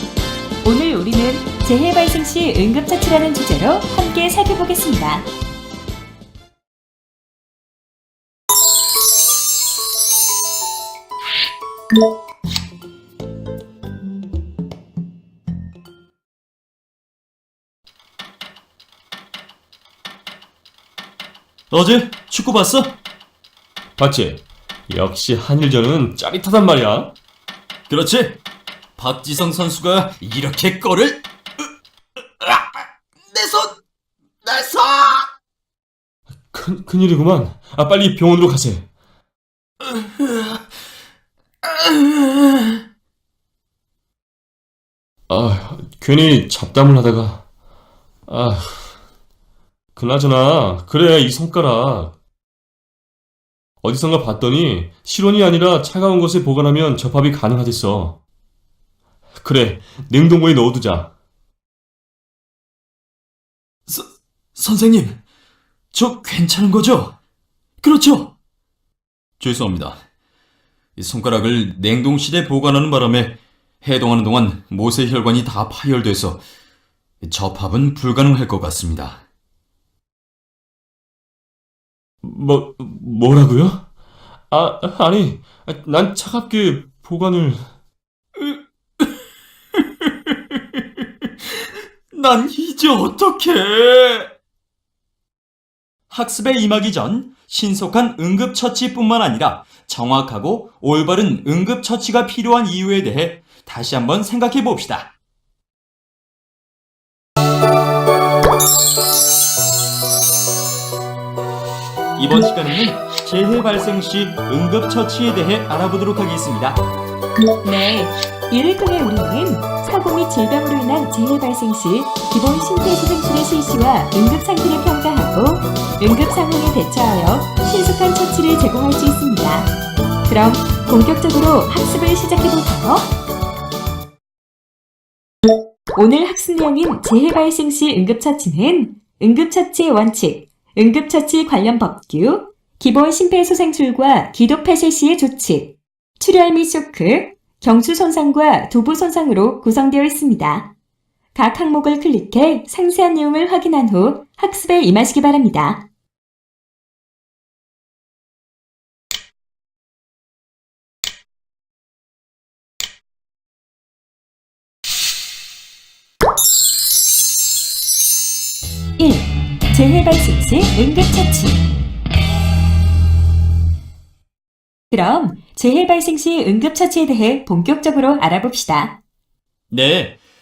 오늘 우리는 재해 발생 시 응급처치라는 주제로 함께 살펴보겠습니다. 어제 축구 봤어? 봤지? 역시 한일전은 짜릿하단 말이야. 그렇지. 박지성 선수가 이렇게 골을 내 손! 내 손! 큰, 큰일이구만. 아, 빨리 병원으로 가세. 아, 괜히 잡담을 하다가. 아, 그나저나, 그래, 이 손가락. 어디선가 봤더니, 실온이 아니라 차가운 곳에 보관하면 접합이 가능하댔어. 그래, 냉동고에 넣어두자. 선생님, 저 괜찮은 거죠? 그렇죠? 죄송합니다. 이 손가락을 냉동실에 보관하는 바람에 해동하는 동안 모세 혈관이 다 파열돼서 접합은 불가능할 것 같습니다. 뭐, 뭐라고요? 아, 아니, 난 차갑게 보관을. 난 이제 어떡해! 학습에 임하기 전 신속한 응급처치뿐만 아니라 정확하고 올바른 응급처치가 필요한 이유에 대해 다시 한번 생각해 봅시다. 이번 시간에는 재해 발생 시 응급처치에 대해 알아보도록 하겠습니다. 네, 이를 통해 우리는 사고 및 질병으로 인한 재해 발생 시 기본 심폐소생술의 실시와 응급 상태를 평가하고 응급 상황에 대처하여 신속한 처치를 제공할 수 있습니다. 그럼 본격적으로 학습을 시작해볼까요? 오늘 학습 내용인 재해 발생 시 응급처치는 응급처치의 원칙, 응급처치 관련 법규, 기본 심폐소생술과 기도 폐쇄 시의 조치, 출혈 및 쇼크, 경추 손상과 두부 손상으로 구성되어 있습니다. 각 항목을 클릭해 상세한 내용을 확인한 후 학습에 임하시기 바랍니다. (1) 재해 발생 시 응급 처치 그럼 재해 발생 시 응급 처치에 대해 본격적으로 알아봅시다. 네.